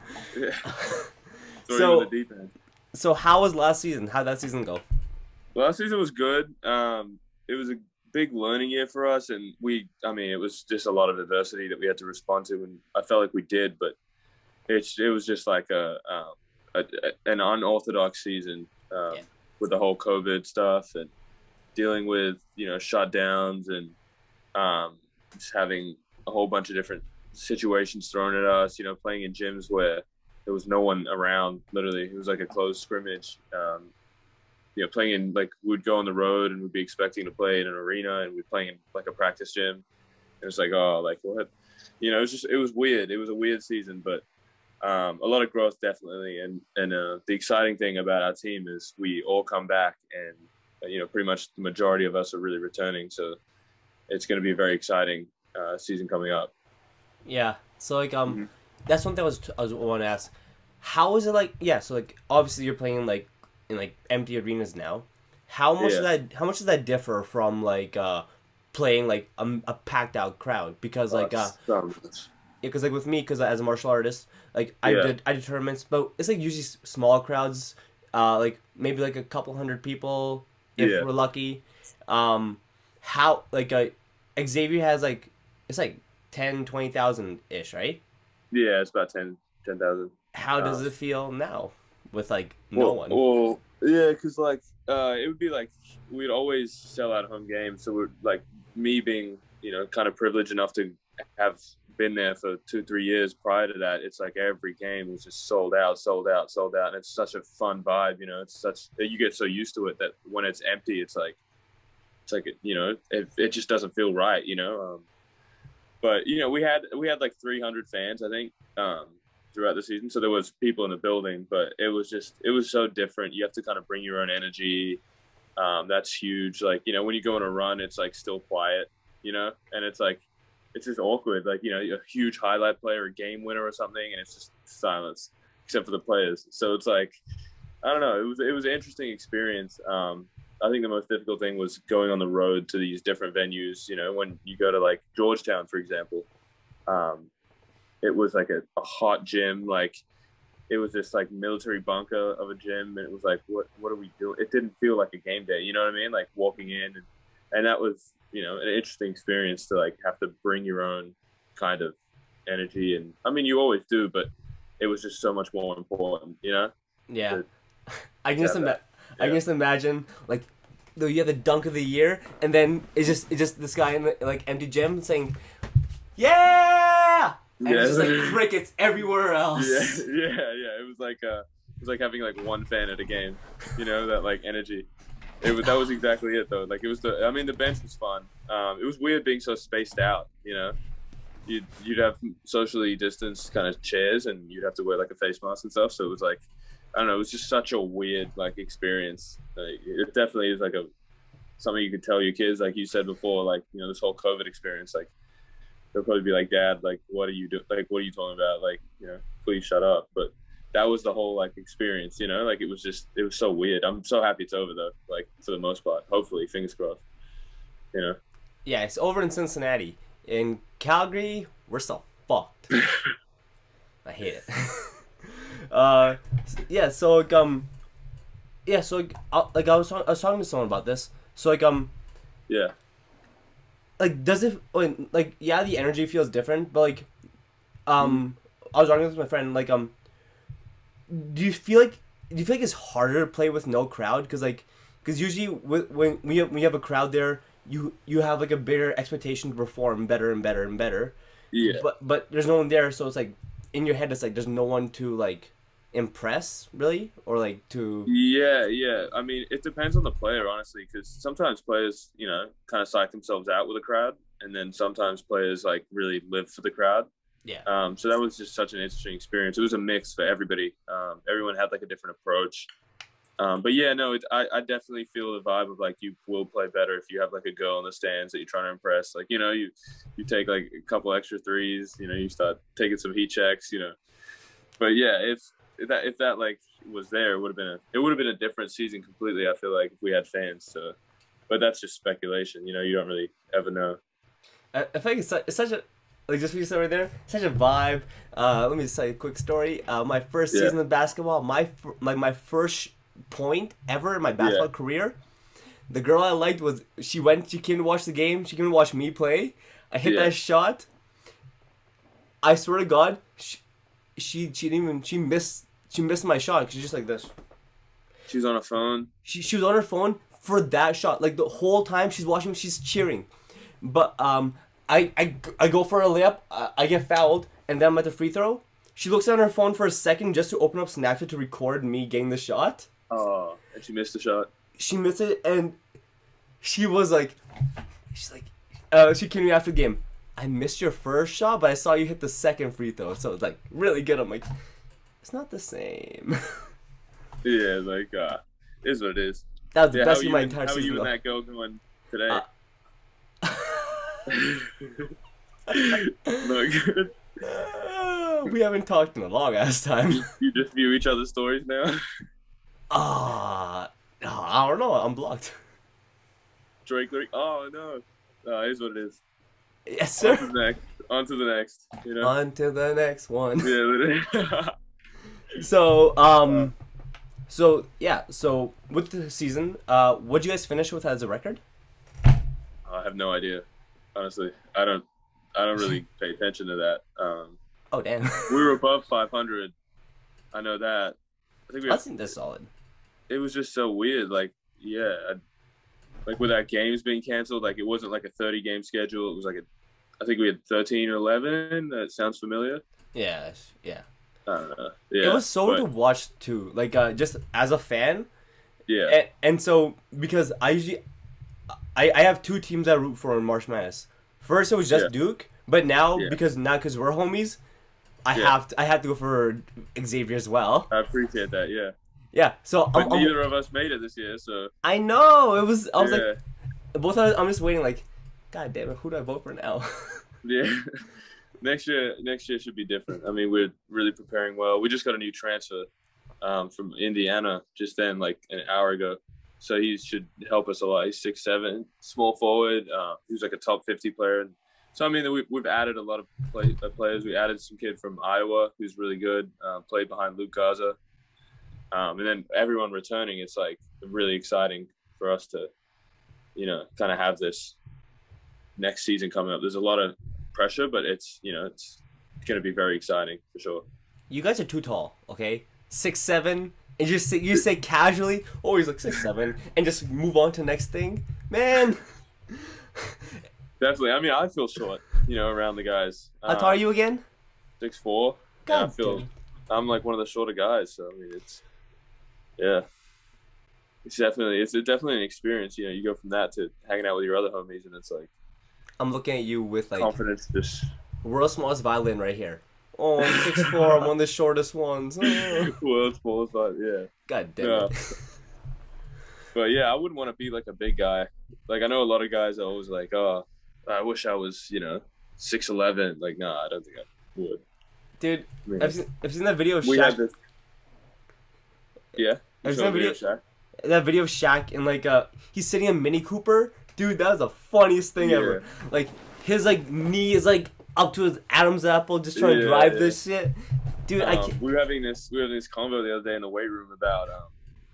yeah So- the deep end So how was last season? How'd that season go? Last season was good. Um, it was a big learning year for us, and we, I mean, it was just a lot of adversity that we had to respond to, and I felt like we did, but it's it was just like a, um, a, a an unorthodox season um, Yeah. with the whole COVID stuff and dealing with you know shutdowns and um, just having a whole bunch of different situations thrown at us. You know, playing in gyms where there was no one around. Literally, it was like a closed scrimmage. Um, you know, playing in like we'd go on the road and we'd be expecting to play in an arena and we'd playing in like a practice gym. And it's like, oh, like what? You know, it was just it was weird. It was a weird season, but um, a lot of growth definitely. And and uh, the exciting thing about our team is we all come back and uh, you know pretty much the majority of us are really returning. So it's going to be a very exciting uh, season coming up. Yeah. So like um, Mhm. that's one thing I was I was want to ask. How is it like? Yeah. So like obviously you're playing like in like empty arenas now. How much Yeah. does that? How much does that differ from like uh playing like a, a packed out crowd? Because like uh so. Because like with me because as a martial artist like i Yeah. did i did tournaments but it's like usually small crowds uh like maybe like a couple hundred people if Yeah. we're lucky um how like uh, xavier has like it's like 10 20000 ish right yeah, it's about 10 10,000. how does Uh, it feel now with like no well, one Well, yeah, because like uh, it would be like we'd always sell out home games. So we're like me being you know kind of privileged enough to have been there for two three years prior to that. It's like every game was just sold out, sold out, sold out, and it's such a fun vibe. You know, it's such you get so used to it that when it's empty, it's like it's like you know it, it just doesn't feel right. You know. Um, but you know we had we had like 300 fans I think um, throughout the season. So there was people in the building, but it was just it was so different. You have to kind of bring your own energy. Um, that's huge. Like you know when you go on a run, it's like still quiet, you know, and it's like it's just awkward. Like you know a huge highlight play or a game winner or something, and it's just silence except for the players. So it's like I don't know. It was it was an interesting experience. Um, I think the most difficult thing was going on the road to these different venues. You know, when you go to like Georgetown, for example, um, it was like a, a hot gym. Like it was this like military bunker of a gym, and it was like, what what are we doing? It didn't feel like a game day. You know what I mean? Like walking in, and, and that was you know an interesting experience to like have to bring your own kind of energy. And I mean, you always do, but it was just so much more important. You know? Yeah. I can just Yeah, ima- that- I can just imagine like though you have the dunk of the year and then it's just it's just this guy in the like empty gym saying yeah and it's just like crickets everywhere else yeah, yeah, yeah. It was like uh, it was like having like one fan at a game, you know, that like energy. It was that was exactly it though. Like it was the. I mean, the bench was fun. Um, it was weird being so spaced out. You know, you'd you'd have socially distanced kind of chairs, and you'd have to wear like a face mask and stuff. So it was like, I don't know. It was just such a weird like experience. Like, it definitely is like a something you could tell your kids, like you said before, like you know this whole COVID experience, like they'll probably be like, "Dad, like, what are you doing? Like, what are you talking about? Like, you know, please shut up." But that was the whole like experience, you know. Like, it was just, it was so weird. I'm so happy it's over though. Like for the most part, hopefully, fingers crossed. You know. yeah it's over in Cincinnati in Calgary we're so fucked I hate it uh yeah so like um yeah so like, I, like I was talking I was talking to someone about this so like um Yeah. like does it like yeah the energy feels different but like um i was arguing with my friend like um do you feel like do you feel like it's harder to play with no crowd because like because usually when we have, when you have a crowd there you you have like a bigger expectation to perform better and better and better Yeah. but but there's no one there so it's like in your head it's like there's no one to like impress really or like to Yeah, yeah. I mean, it depends on the player, honestly, because sometimes players, you know, kind of psych themselves out with a crowd, and then sometimes players like really live for the crowd. Yeah Um, so that was just such an interesting experience. It was a mix for everybody. Um, everyone had like a different approach. Um, but yeah, no, it, I, I definitely feel the vibe of like you will play better if you have like a girl in the stands that you're trying to impress. Like you know, you you take like a couple extra threes. You know, you start taking some heat checks. You know, but yeah, if, if that if that like was there, it would have been a it would have been a different season completely. I feel like if we had fans. So, but that's just speculation. You know, you don't really ever know. I, I think it's it's such a like just what you said right there, such a vibe. Uh, let me just tell you a quick story. Uh, my first Yeah. season of basketball, my like my first point ever in my basketball career, the girl I liked was she went she came to watch the game. She came to watch me play. I hit Yeah. that shot. I swear to God, she, she she didn't even she missed she missed my shot. She's just like this. She's on a phone. She, she was on her phone for that shot. Like the whole time she's watching, me, she's cheering. But um, I, I, I go for a layup, I, I get fouled, and then I'm at the free throw. She looks on her phone for a second just to open up Snapchat to record me getting the shot. Oh, and she missed the shot. She missed it, and she was like, she's like, uh, she came to me after the game. I missed your first shot, but I saw you hit the second free throw, so it's like really good. I'm like, it's not the same. Yeah, like uh, is what it is. that was the Yeah, best how of my entire how season. you and that girl going today? Uh, Not good. Uh, we haven't talked in a long ass time. You just view each other's stories now. Ah, oh, I don't know. I'm blocked. Drake, Drake. Oh no. Uh, is what it is. Yes, On to sir. the next. On to the next. You know. On to the next one. yeah. So, um, so yeah. So with the season, uh, what'd you guys finish with as a record? I have no idea. Honestly, I don't. I don't really pay attention to that. Um, Oh damn, we were above 500. I know that. I think we. I think that's solid. it was just so weird. Like, yeah, I, like with our games being canceled, like it wasn't like a 30 game schedule. It was like a, I think we had 13 or 11. That sounds familiar. Yeah, yeah. I don't know. Yeah, it was so but- to watch too. Like, uh, just as a fan, Yeah, and, and so because I usually, I I have two teams I root for in March Madness. First it was just Yeah. Duke, but now Yeah. because now because we're homies, I Yeah. have to I have to go for Xavier as well. I appreciate that. Yeah, Yeah, so but I'm, I'm- neither of us made it this year, so I know it was. I was yeah, like, both. of us, I'm just waiting. Like, God damn it, who do I vote for now? yeah. next year, next year should be different. I mean, we're really preparing well. We just got a new transfer, um, from Indiana just then, like an hour ago. So he should help us a lot. He's six seven, small forward. Uh, he was like a top fifty player. So I mean, we've we've added a lot of play, uh, players. We added some kid from Iowa who's really good. Uh, played behind Luka Garza, um, and then everyone returning. It's like really exciting for us to, you know, kind of have this next season coming up. There's a lot of pressure, but it's you know it's going to be very exciting for sure. You guys are too tall, okay? Six seven, and just say, you say casually, "Oh, he's like six seven, and just move on to the next thing, man. Definitely. I mean, I feel short, you know, around the guys. How tall are um, you again? Six four. God I feel damn. I'm like one of the shorter guys, so I mean, it's yeah. It's definitely it's definitely an experience. You know, you go from that to hanging out with your other homies, and it's like I'm looking at you with like confidence just world's smallest violin right here. Oh, I'm six four. I'm one of the shortest ones. World's smallest, but yeah. God damn Yeah. it. But yeah, I wouldn't want to be like a big guy. Like I know a lot of guys are always like, oh, I wish I was, you know, six eleven. Like, nah, I don't think I would. Dude, I mean, I've seen, I've seen that video of we had this. Yeah. I've seen that video video. Shaq? That video of Shaq and like uh, he's sitting in Mini Cooper. Dude, that was the funniest thing Yeah. ever. Like his like knee is like up to his Adam's apple, just trying to drive yeah. this shit. Dude, I Um, can't. we were having this we were having this convo the other day in the weight room about um,